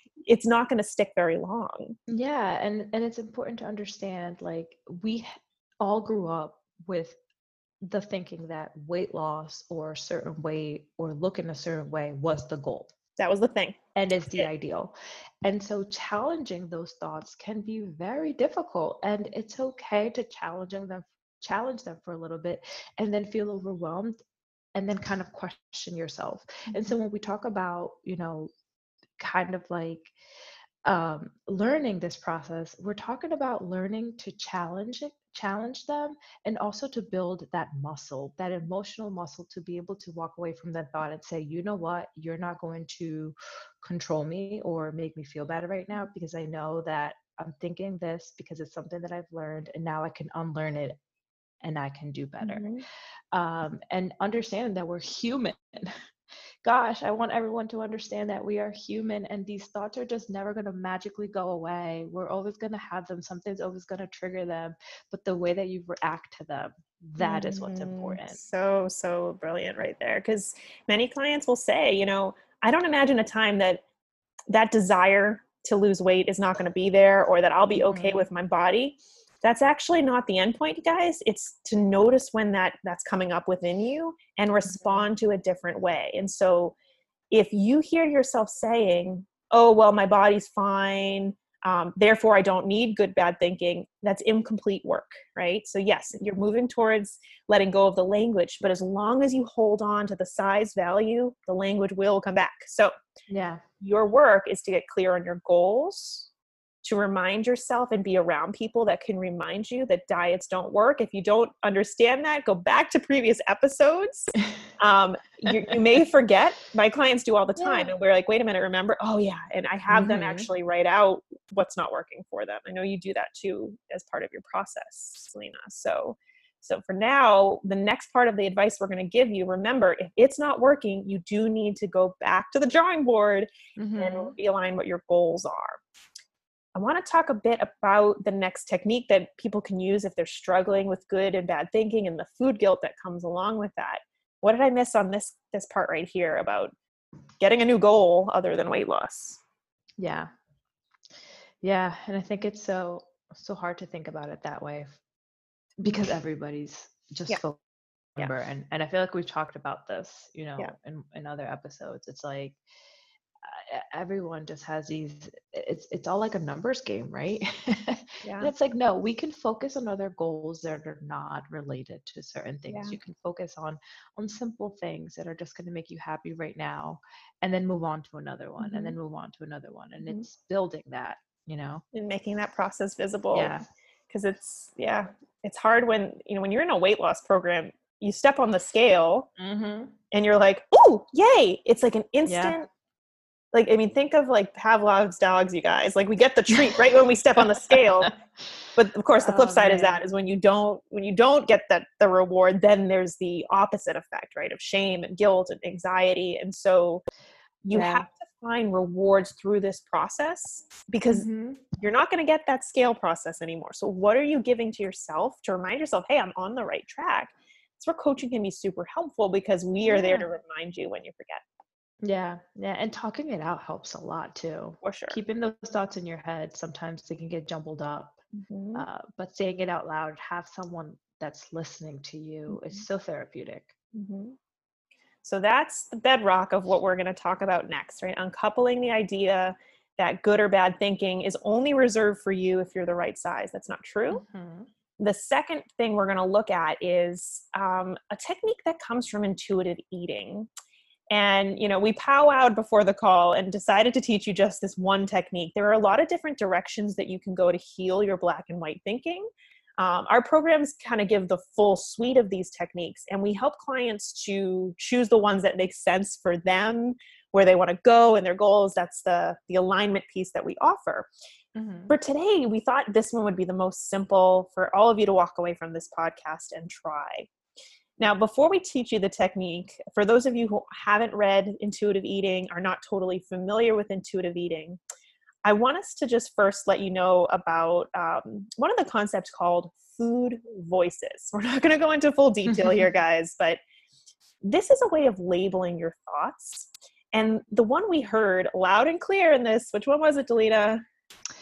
it's not going to stick very long. yeah and and it's important to understand like we all grew up with the thinking that weight loss or a certain weight or looking a certain way was the goal That was the thing. and is the it. ideal. And so challenging those thoughts can be very difficult and it's okay to challenging them challenge them for a little bit and then feel overwhelmed and then kind of question yourself. And so when we talk about, you know, kind of like um, learning this process, we're talking about learning to challenge it, challenge them, and also to build that muscle, that emotional muscle to be able to walk away from that thought and say, you know what, you're not going to control me or make me feel better right now because I know that I'm thinking this because it's something that I've learned and now I can unlearn it and I can do better. Mhm. um, and understand that we're human gosh, I want everyone to understand that we are human and these thoughts are just never going to magically go away. We're always going to have them. Something's always going to trigger them. But the way that you react to them, that is what's Mm, important. So, so brilliant right there. Because many clients will say, you know, I don't imagine a time that that desire to lose weight is not going to be there or that I'll be okay Mhm. with my body. That's actually not the end point, guys. It's to notice when that that's coming up within you and respond to a different way. And so if you hear yourself saying, "Oh, well, my body's fine, um, therefore I don't need good bad thinking," that's incomplete work, right? So yes, you're moving towards letting go of the language, but as long as you hold on to the size value, the language will come back. So Yeah. your work is to get clear on your goals to remind yourself and be around people that can remind you that diets don't work if you don't understand that go back to previous episodes um, you, you may forget my clients do all the time Yeah. and we're like wait a minute remember oh yeah and i have them Mhm. actually write out what's not working for them i know you do that too as part of your process selena so so for now the next part of the advice we're going to give you remember if it's not working you do need to go back to the drawing board Mhm. and realign what your goals are. I want to talk a bit about the next technique that people can use if they're struggling with good and bad thinking and the food guilt that comes along with that. What did I miss on this this part right here about getting a new goal other than weight loss? Yeah. Yeah, and I think it's so so hard to think about it that way because everybody's just Yeah. focused on Yeah. number and and I feel like we've talked about this, you know, Yeah. in in other episodes. It's like everyone just has these it's it's all like a numbers game, right? And it's like no, we can focus on other goals that are not related to certain things. Yeah. You can focus on on simple things that are just going to make you happy right now and then move on to another one and then move on to another one and Mhm. it's building that, you know. And making that process visible. Yeah. Because it's yeah, it's hard when you know when you're in a weight loss program, you step on the scale Mhm. and you're like, oh, yay! It's like an instant. Like I mean, think of like Pavlov's dogs, you guys. Like we get the treat right when we step on the scale. But of course, the flip Oh, side is man. that is when you don't when you don't get that the reward, then there's the opposite effect, right? Of shame and guilt and anxiety. And so you Yeah. have to find rewards through this process because Mhm. you're not going to get that scale process anymore. So, what are you giving to yourself to remind yourself, hey, I'm on the right track? That's where coaching can be super helpful because we are there to remind you when you forget, Yeah, yeah, and talking it out helps a lot too. for sure. Keeping those thoughts in your head, sometimes they can get jumbled up. Mhm. Uh, but saying it out loud, have someone that's listening to you Mhm. is so therapeutic. Mhm. So that's the bedrock of what we're going to talk about next, right? Uncoupling the idea that good or bad thinking is only reserved for you if you're the right size. That's not true. Mhm. The second thing we're going to look at is um, a technique that comes from intuitive eating. And, you know, we powwowed before the call and decided to teach you just this one technique. There are a lot of different directions that you can go to heal your black and white thinking. Um, our programs kind of give the full suite of these techniques, and we help clients to choose the ones that make sense for them, where they want to go and their goals. That's the, the alignment piece that we offer Mhm. for today, we thought this one would be the most simple for all of you to walk away from this podcast and try. Now, before we teach you the technique, for those of you who haven't read intuitive eating, are not totally familiar with intuitive eating, I want us to just first let you know about um, one of the concepts called food voices. We're not going to go into full detail here, guys, but this is a way of labeling your thoughts. And the one we heard loud and clear in this, which one was it, Delina?